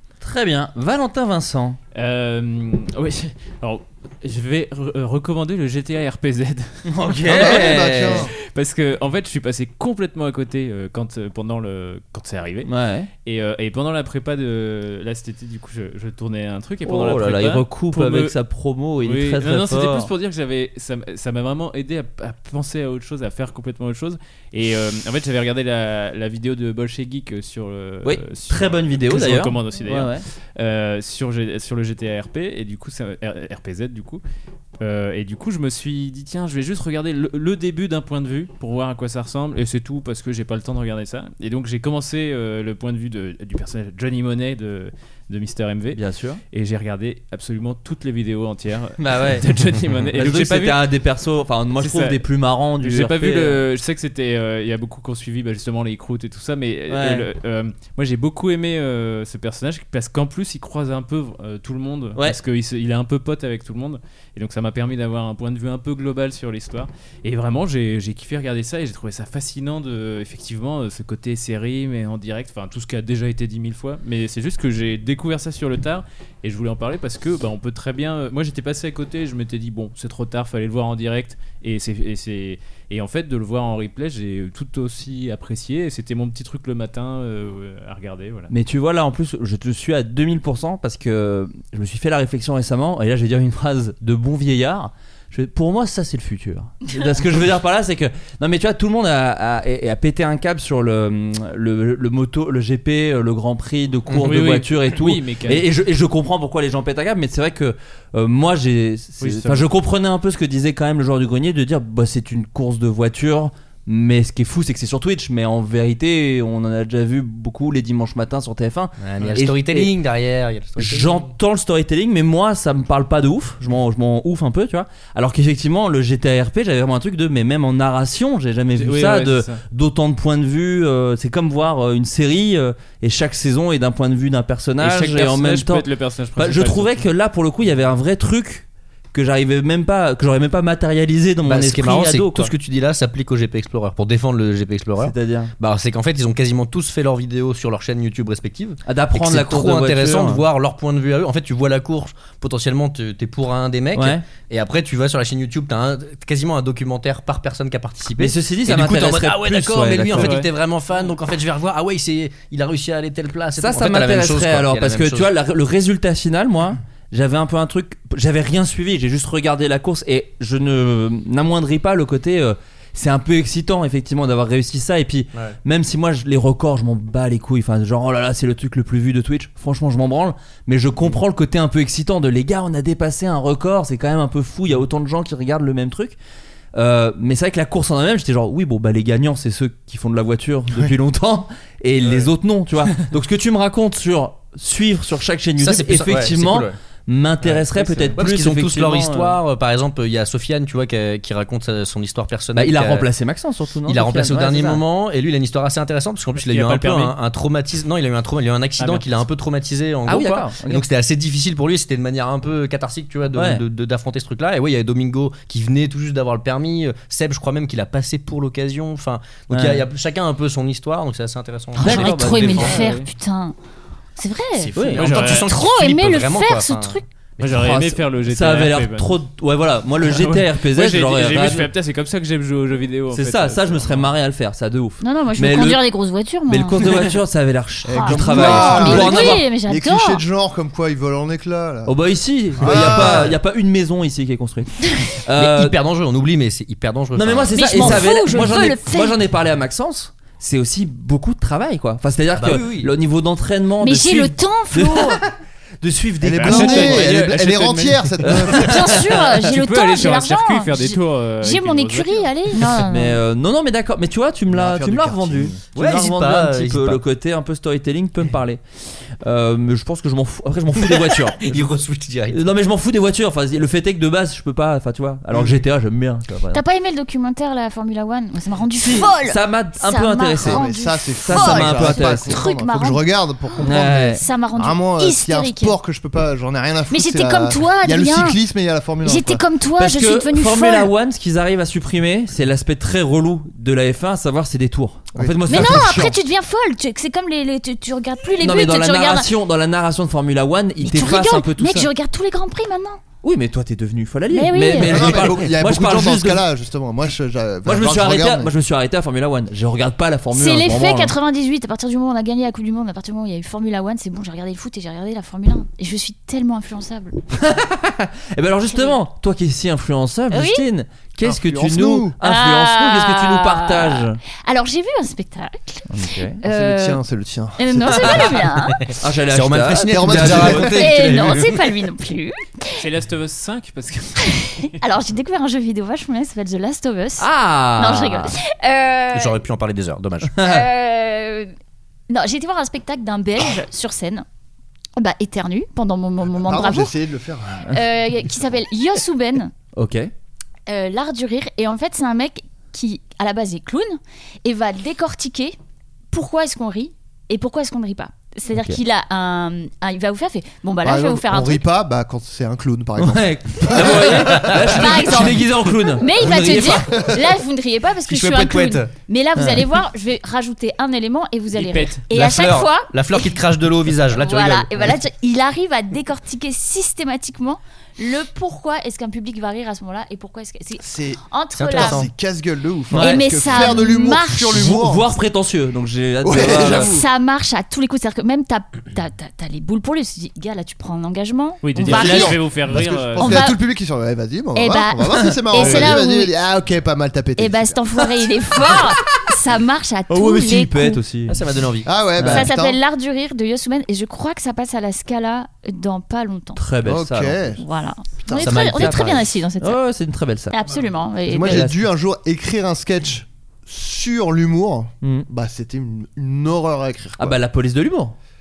Très bien. Valentin Vincent. Euh, oui. Alors, je vais re- euh, recommander le GTA RPZ. Ok. Eh, Ah bah oui, bah tiens. Parce que, en fait, je suis passé complètement à côté euh, quand, euh, pendant le, quand c'est arrivé. Ouais. Et, euh, et pendant la prépa de. Là, c'était du coup, je, je tournais un truc. Et pendant Oh la là là, prépa, il recoupe pour avec me- sa promo, il est Oui, très, non, très non, c'était fort. plus pour dire que j'avais. Ça m- ça m'a vraiment aidé à, à penser à autre chose, à faire complètement autre chose. Et euh, en fait, j'avais regardé la, la vidéo de Bolche Geek sur le. Oui, sur- très bonne vidéo, que je d'ailleurs. recommande aussi d'ailleurs. Ouais, ouais. Euh, sur, G- sur le GTA RP et du coup ça- R- RPZ du coup Euh, et du coup je me suis dit tiens je vais juste regarder le, le début d'un point de vue pour voir à quoi ça ressemble et c'est tout parce que j'ai pas le temps de regarder ça et donc j'ai commencé euh, le point de vue de- du personnage Johnny Monet de de Mr MV bien sûr et j'ai regardé absolument toutes les vidéos entières Bah ouais. de Johnny Monet et Bah, donc surtout j'ai que pas vu c'était un des persos- enfin, moi, je C'est trouve des plus marrants du j'ai pas RP, vu euh. le je sais que c'était euh, il y a beaucoup qu'on suivi bah, justement les croûtes et tout ça mais euh, Ouais. le- euh, moi j'ai beaucoup aimé euh, ce personnage parce qu'en plus il croise un peu euh, tout le monde Ouais. parce qu'il se- il est un peu pote avec tout le monde et donc ça m'a permis d'avoir un point de vue un peu global sur l'histoire et vraiment j'ai j'ai kiffé regarder ça et j'ai trouvé ça fascinant de effectivement euh, ce côté série mais en direct enfin tout ce qui a déjà été dit mille fois mais c'est juste que j'ai découvert ça sur le tard et je voulais en parler parce que bah, on peut très bien euh, moi j'étais passé à côté je m'étais dit bon c'est trop tard fallait le voir en direct et c'est et c'est et en fait de le voir en replay j'ai tout aussi apprécié et c'était mon petit truc le matin euh, à regarder voilà Mais tu vois là en plus je te suis à 2000% parce que je me suis fait la réflexion récemment et là je vais dire une phrase de bon vieillard. Je vais- pour moi ça c'est le futur. Ce que je veux dire par là c'est que non mais tu vois tout le monde a, a- a- a pété un câble sur le, le, le moto, le GP, le Grand Prix de course Oui, de oui. voiture et tout. Oui, mais quand même. et, et je, et je comprends pourquoi les gens pètent un câble mais c'est vrai que euh, moi j'ai, c'est- Oui, c'est enfin, vrai. je comprenais un peu ce que disait quand même le joueur du grenier de dire bah c'est une course de voiture. Mais ce qui est fou, c'est que c'est sur Twitch. Mais en vérité, on en a déjà vu beaucoup les dimanches matins sur TF1. mais il y a le Et- storytelling et- derrière, il y a le storytelling. J'entends le storytelling, mais moi, ça me parle pas de ouf. Je m'en, je m'en ouf un peu, tu vois. Alors qu'effectivement, le GTA RP, j'avais vraiment un truc de. Mais même en narration, j'ai jamais vu Oui, ça, ouais, de, c'est ça. d'autant de points de vue. euh, c'est comme voir euh, une série euh, et chaque saison est d'un point de vue d'un personnage. Et chaque en personnage même peut temps, être le personnage Bah, je principal, trouvais que là, pour le coup, il y avait un vrai truc que j'arrivais même pas, que j'aurais même pas matérialisé dans mon Bah, esprit ce qui est marrant, c'est ado, que tout quoi. ce que tu dis là s'applique au GP Explorer. Pour défendre le GP Explorer, C'est-à-dire bah, c'est qu'en fait, ils ont quasiment tous fait leurs vidéos sur leur chaîne YouTube respective. Ah, d'apprendre Et que la c'est course trop de intéressant voiture. de voir leur point de vue à eux. En fait, tu vois la course, potentiellement, tu- t'es pour un des mecs. Ouais. Et après, tu vas sur la chaîne YouTube, t'as un- quasiment un documentaire par personne qui a participé. Mais ceci dit, Et ça du coup, t'es en mode, m'intéresserait Ah ouais, plus, d'accord, ouais, mais lui, en d'accord. fait, il Ouais. était vraiment fan, donc en fait, je vais revoir. Ah ouais, il, s'est- il a réussi à aller telle place. et Ça, tout. En ça fait, t'as la même chose, m'intéresserait quoi. alors Il y a la parce que même tu chose. vois la- le résultat final, moi, j'avais un peu un truc, j'avais rien suivi, j'ai juste regardé la course et je ne n'amoindris pas le côté. euh, c'est un peu excitant effectivement d'avoir réussi ça et puis Ouais. même si moi je, les records je m'en bats les couilles enfin genre oh là là c'est le truc le plus vu de Twitch franchement je m'en branle mais je comprends le côté un peu excitant de les gars on a dépassé un record c'est quand même un peu fou il y a autant de gens qui regardent le même truc Euh, mais c'est vrai que la course en elle-même j'étais genre oui bon bah les gagnants c'est ceux qui font de la voiture depuis longtemps et les autres non tu vois donc ce que tu me racontes sur suivre sur chaque chaîne Ça, YouTube c'est plus- ouais, effectivement c'est cool, ouais. m'intéresserait Ouais, peut-être ouais, parce plus qu'ils ont tous leur effectivement, euh, histoire. Par exemple, il y a Sofiane, tu vois, qui, a- qui raconte sa- son histoire personnelle. Bah, il a Qui remplacé Maxence, surtout, Il non, a Sofiane remplacé au Ouais, dernier c'est ça. moment, et lui, il a une histoire assez intéressante parce qu'en plus, il a qu'il eu a pas un le peu permis. un, un traumatisme. Non, il a eu un trauma, il a eu un accident merde. qui l'a un peu traumatisé en Ah gros. oui, quoi. d'accord, Et ok. Donc c'était assez difficile pour lui. C'était de manière un peu cathartique, tu vois, de- Ouais. de- de- d'affronter ce truc-là. Et oui, il y avait Domingo qui venait tout juste d'avoir le permis. Seb, je crois même qu'il a passé pour l'occasion. Enfin, donc il y a- Ouais. il y, a chacun un peu son histoire. Donc c'est assez intéressant. Ah, Oh, bah, J'aurais trop aimé le faire, putain. C'est vrai. C'est fou. Ouais, En même temps, j'aurais- tu J'aurais sens trop qu'il flippe aimé le vraiment, faire, quoi. ce Enfin, truc. moi j'aurais Ah, aimé ça- faire le GTA ça avait l'air RP, bah. trop de- ouais, voilà. Moi, le GTA RPZ, Moi, j'ai j'aurais j'ai vu rêvé. je fais, putain, c'est comme ça que j'aime jouer aux jeux vidéo en c'est fait. euh, ça ça je me serais marré à le faire ça de ouf Non, non, moi, je veux Mais le- conduire des grosses voitures, moi. mais le course de voiture ça avait l'air Eh, ch- Ah, du mais travail non, Pour en mais avoir- oui, mais Les j'adore. clichés de genre comme quoi ils volent en éclats là. Oh bah ici, il n'y Ah. a, pas une maison ici qui est construite. Euh, Mais hyper dangereux, on oublie, mais c'est hyper dangereux. Non mais moi c'est Mais ça, je et m'en ça avait- fous, je moi, j'en veux ai, le faire. moi, j'en ai parlé à Maxence, c'est aussi beaucoup de travail quoi. Enfin c'est-à-dire Ah bah que oui, oui. le niveau d'entraînement... Mais de j'ai suivre- le temps, de- Flo. De suivre des Elle est courses. blindée, elle est- elle est rentière cette meuf. Bien sûr, j'ai Tu le peux temps, aller j'ai sur un l'argent. circuit faire des J'ai- tours, euh, J'ai avec mon une grosse écurie, allez. Non, Mais euh, non, non, mais d'accord. Mais tu vois, tu me l'as, tu me l'as revendu. Tu Ouais, me l'as hésite revendu pas, un petit hésite peu. pas. Le côté un peu storytelling peut me parler. Euh, mais je pense que je m'en fous. Après, je m'en fous des voitures. Il re-switch direct. Euh, Non, mais je m'en fous des voitures. Enfin, le fait est que de base, je peux pas. Enfin, tu vois. Alors que GTA, j'aime bien. tu vois, par T'as exemple. pas aimé le documentaire, la Formula One Ça m'a rendu Si, folle. Ça m'a un Ça peu m'a intéressé. rendu ça c'est Ça, fou, ça m'a un j'arrive peu pas à intéressé. Truc comprendre. Faut que je marrant. regarde pour comprendre. Ouais. mais Ça m'a rendu Vraiment, euh, s'il y a un hystérique. sport que je peux pas, j'en ai rien à foutre. Mais c'est j'étais la- comme toi, Il y a le Adrien. cyclisme et il y a la Formule 1. J'étais quoi. comme toi, Parce je que suis devenue Formula folle. One, ce qu'ils arrivent à supprimer, c'est l'aspect très relou de la F1, à savoir c'est des tours. En fait, moi, c'est Mais un non, peu après chiant. tu deviens folle. Tu- C'est comme les, les- tu, tu regardes plus les non buts, mais dans tu la regardes. narration, dans la narration de Formula One, ils Tu t'effacent rigoles. un peu tout Mec, ça. je regarde tous les grands prix maintenant. Oui, mais toi, t'es devenu folle à Lille. Mais oui. mais, Non, je mais parle- beaucoup- il y a moi, je beaucoup de parle gens dans ce juste de- cas-là, justement. Moi, je, j'a- Moi, je me enfin, suis arrêté. À, Bah, regarde, moi, je me suis arrêté à Formula One. Je regarde pas la Formule. 1, C'est je m'en l'effet branle. 98. À partir du moment où on a gagné la Coupe du Monde, à partir du moment où il y a eu Formula One, c'est bon, j'ai regardé le foot et j'ai regardé la Formule 1. Et je suis tellement influençable. Et ben alors justement, toi qui es si influençable, Oui. Justine, qu'est-ce que tu nous influence nous Ah. Qu'est-ce que tu nous partages Alors j'ai vu un spectacle. C'est le Euh, tien, c'est le tien. euh, non, c'est pas le mien. Ah, j'allais C'est Roman acheter- Fresnel Ah, qui Roman nous a Fresnel. raconté. Et non, c'est pas lui non plus. C'est Last of Us 5 parce que. Alors j'ai découvert un jeu vidéo vachement bien, ça s'appelle The Last of Us. Ah. Non, je rigole. Euh, J'aurais pu en parler des heures, dommage. euh, Non, j'ai été voir un spectacle d'un Belge sur scène. Bah éternu pendant mon, mon moment de Pardon, j'ai bravoure. essayé de le faire. Euh, qui s'appelle Yosuben. Ok. Euh, l'art du rire. Et en fait, c'est un mec qui, à la base, est clown et va décortiquer pourquoi est-ce qu'on rit et pourquoi est-ce qu'on ne rit pas. C'est-à-dire Ok. qu'il a un, un- Il va vous faire fait. Bon, bah là, Par je vais exemple, vous faire un on rit truc. pas bah, quand c'est un clown, par exemple. Ouais. Là, vous voyez, là, je suis Par dé- je suis exemple. déguisé en clown. Mais il Vous va te riez dire, pas. là vous ne riez pas parce que Si je, je suis fais un clown. pouet, pouet. Mais là vous Ah. allez voir, je vais rajouter un élément et vous allez rire. Pète. Et la à fleur, chaque fois, la fleur qui te crache de l'eau au visage. Là, tu voilà, rigoles. et voilà, tu- il arrive à décortiquer systématiquement le pourquoi est-ce qu'un public va rire à ce moment-là et pourquoi est-ce que c'est entre Putain, la C'est casse-gueule de ouf. Et hein, mais parce que ça faire de l'humour marche. sur l'humour. voire prétentieux. Donc j'ai hâte de Ouais, voir, j'avoue. euh, ça marche à tous les coups. C'est-à-dire que même t'as, t'as, t'as- t'as les boules pour lui. Tu te dis, gars, là, tu prends un engagement. Oui, de on dire, va là, rire. je vais vous faire Parce rire. que euh, je pense qu'il y a tout le public qui sont là, Eh, vas-y, bon, on va Eh voir, bah- on va voir si c'est marrant. et c'est là Vas-y, où- vas-y, vas-y. Ah, ok, pas mal, t'as pété. Et bah, cet enfoiré, il est fort. Ça marche à tous Oh ouais, mais les si, il coups. pète aussi. Ah, ça m'a donné envie. Ah ouais, bah. ça putain. s'appelle L'Art du Rire de Yosumen et je crois que ça passe à la Scala dans pas longtemps. Très belle Ok. salle. hein. Voilà. Putain, on est ça très, m'a on hyper est très bien parlé. assis dans cette salle. Oh, c'est une très belle salle. Absolument. Et- Moi, et- j'ai dû un jour écrire un sketch sur l'humour. Mm. Bah, c'était une, une horreur à écrire. Ah quoi. bah la police de l'humour.